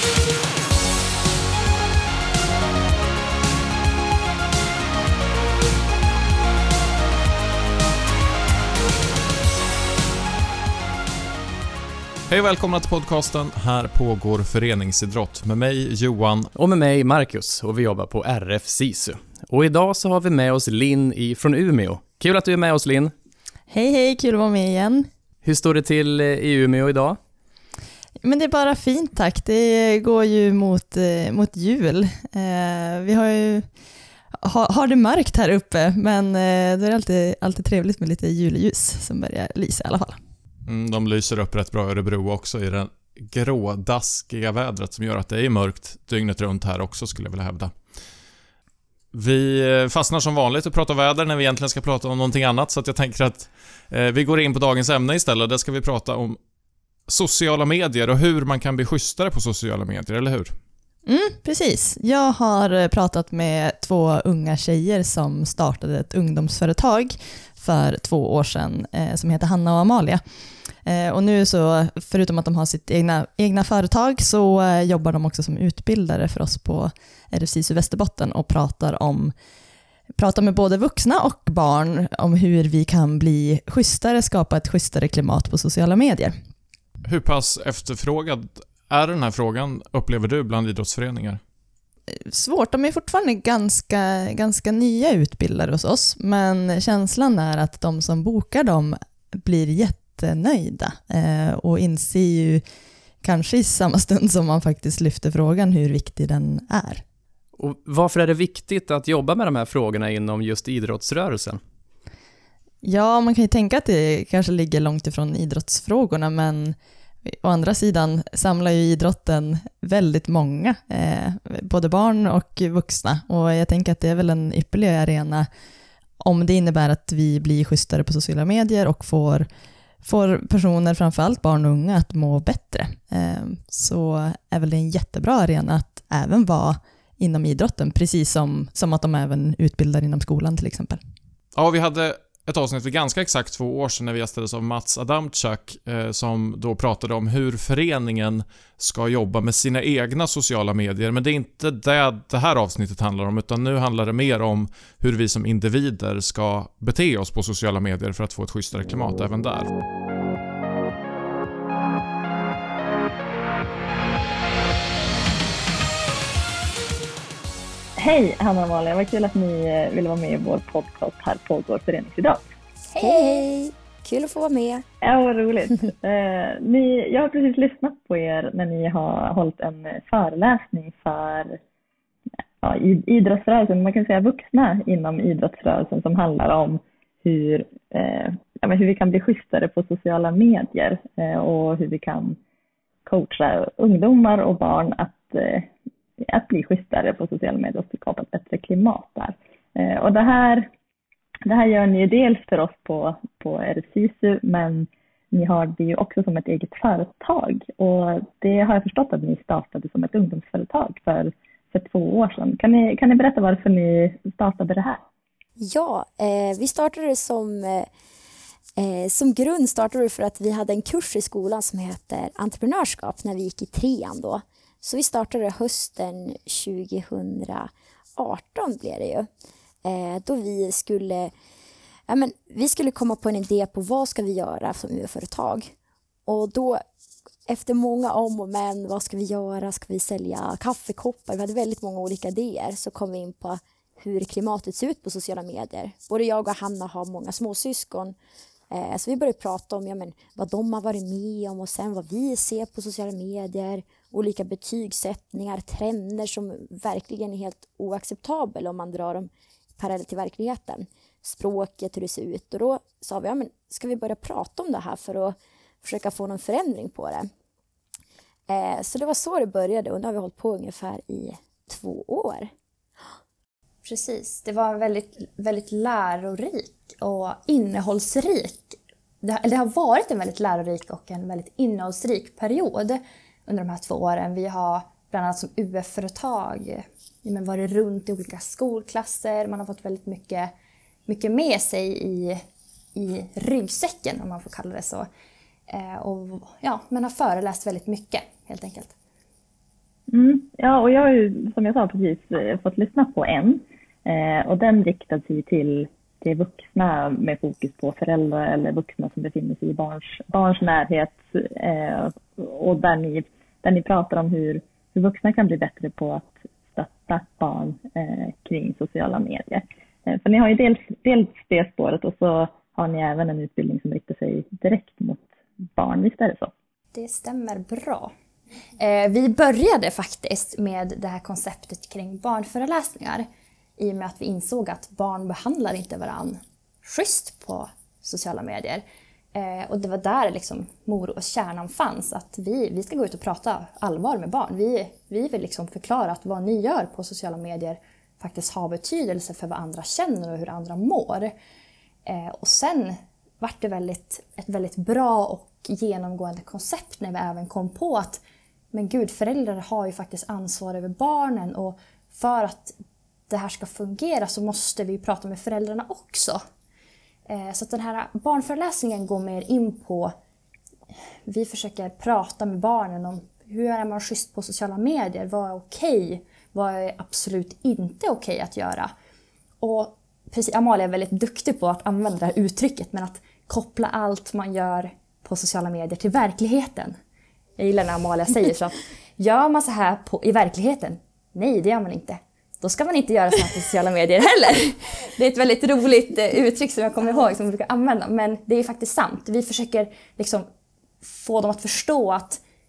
Hej och välkomna till podcasten Här pågår föreningsidrott med mig Johan. Och med mig Marcus och vi jobbar på RF SISU. Och idag så har vi med oss Linn i, från Umeå. Kul att du är med oss Linn. Hej hej, kul att vara med igen. Hur står det till eh, i Umeå idag? Men det är bara fint tack. Det går ju mot, eh, mot jul. Eh, vi har ju ha, har det mörkt här uppe, men då är det alltid, alltid trevligt med lite julljus som börjar lysa i alla fall. Mm, de lyser upp rätt bra i Örebro också i det grådaskiga vädret som gör att det är mörkt dygnet runt här också skulle jag vilja hävda. Vi eh, fastnar som vanligt och pratar väder när vi egentligen ska prata om någonting annat så att jag tänker att eh, vi går in på dagens ämne istället. Där ska vi prata om sociala medier och hur man kan bli schysstare på sociala medier, eller hur? Mm, precis. Jag har eh, pratat med två unga tjejer som startade ett ungdomsföretag för två år sedan som heter Hanna och Amalia. Eh, och nu så, förutom att de har sitt egna, egna företag, så eh, jobbar de också som utbildare för oss på RFSISU Västerbotten och pratar om pratar med både vuxna och barn om hur vi kan bli schysstare, skapa ett schysstare klimat på sociala medier. Hur pass efterfrågad är den här frågan, upplever du, bland idrottsföreningar? svårt. De är fortfarande ganska, ganska nya utbildare hos oss, men känslan är att de som bokar dem blir jättenöjda eh, och inser ju kanske i samma stund som man faktiskt lyfter frågan hur viktig den är. Och varför är det viktigt att jobba med de här frågorna inom just idrottsrörelsen? Ja, man kan ju tänka att det kanske ligger långt ifrån idrottsfrågorna, men Å andra sidan samlar ju idrotten väldigt många, eh, både barn och vuxna. Och jag tänker att det är väl en ypperlig arena om det innebär att vi blir schysstare på sociala medier och får, får personer, framförallt barn och unga, att må bättre. Ehm, så är väl det en jättebra arena att även vara inom idrotten, precis som, som att de även utbildar inom skolan till exempel. Ja, vi hade ett avsnitt för ganska exakt två år sedan när vi gästades av Mats Adamczak eh, som då pratade om hur föreningen ska jobba med sina egna sociala medier. Men det är inte det det här avsnittet handlar om utan nu handlar det mer om hur vi som individer ska bete oss på sociala medier för att få ett schysstare klimat även där. Hej Hanna och Malin, vad kul att ni eh, ville vara med i vår podcast Här pågår föreningsidrott. Hej! Kul att få vara med. Ja, vad roligt. eh, ni, jag har precis lyssnat på er när ni har hållit en föreläsning för ja, idrottsrörelsen, man kan säga vuxna inom idrottsrörelsen som handlar om hur, eh, ja, hur vi kan bli schysstare på sociala medier eh, och hur vi kan coacha ungdomar och barn att eh, att bli schysstare på sociala medier och skapa ett bättre klimat där. Eh, och det här, det här gör ni ju dels för oss på, på RFSISU, men ni har det ju också som ett eget företag och det har jag förstått att ni startade som ett ungdomsföretag för, för två år sedan. Kan ni, kan ni berätta varför ni startade det här? Ja, eh, vi startade som eh, eh, som grund startade vi för att vi hade en kurs i skolan som heter entreprenörskap när vi gick i trean då. Så vi startade hösten 2018 blev det ju. Eh, då vi skulle, ja men, vi skulle komma på en idé på vad ska vi göra som UF-företag. Och då efter många om och men, vad ska vi göra? Ska vi sälja kaffekoppar? Vi hade väldigt många olika idéer. Så kom vi in på hur klimatet ser ut på sociala medier. Både jag och Hanna har många småsyskon Eh, så vi började prata om ja, men, vad de har varit med om och sen vad vi ser på sociala medier, olika betygssättningar, trender som verkligen är helt oacceptabla om man drar dem parallellt till verkligheten. Språket, hur det ser ut. Och då sa vi, ja, men, ska vi börja prata om det här för att försöka få någon förändring på det? Eh, så det var så det började och nu har vi hållit på ungefär i två år. Precis, det var väldigt, väldigt lärorik och innehållsrik. Det, det har varit en väldigt lärorik och en väldigt innehållsrik period under de här två åren. Vi har bland annat som UF-företag varit runt i olika skolklasser. Man har fått väldigt mycket mycket med sig i, i ryggsäcken om man får kalla det så. Eh, och ja, men har föreläst väldigt mycket helt enkelt. Mm, ja, och jag har ju som jag sa precis eh, fått lyssna på en eh, och den riktar sig till, till vuxna med fokus på föräldrar eller vuxna som befinner sig i barns, barns närhet eh, och där ni, där ni pratar om hur, hur vuxna kan bli bättre på att stötta barn eh, kring sociala medier. Eh, för ni har ju dels, dels det spåret och så har ni även en utbildning som riktar sig direkt mot barn, visst är det så? Det stämmer bra. Eh, vi började faktiskt med det här konceptet kring barnföreläsningar i och med att vi insåg att barn behandlar inte varann schysst på sociala medier. Eh, och det var där liksom mor och kärnan fanns, att vi, vi ska gå ut och prata allvar med barn. Vi, vi vill liksom förklara att vad ni gör på sociala medier faktiskt har betydelse för vad andra känner och hur andra mår. Eh, och sen vart det väldigt, ett väldigt bra och genomgående koncept när vi även kom på att men gud, föräldrar har ju faktiskt ansvar över barnen och för att det här ska fungera så måste vi prata med föräldrarna också. Eh, så att den här barnföreläsningen går mer in på, vi försöker prata med barnen om hur är man schysst på sociala medier, vad är okej, vad är absolut inte okej att göra. Och precis, Amalia är väldigt duktig på att använda det här uttrycket men att koppla allt man gör på sociala medier till verkligheten. Jag gillar när Amalia säger så att gör man så här på, i verkligheten? Nej, det gör man inte. Då ska man inte göra så här på sociala medier heller. Det är ett väldigt roligt eh, uttryck som jag kommer ihåg som vi brukar använda, men det är faktiskt sant. Vi försöker liksom få dem att förstå att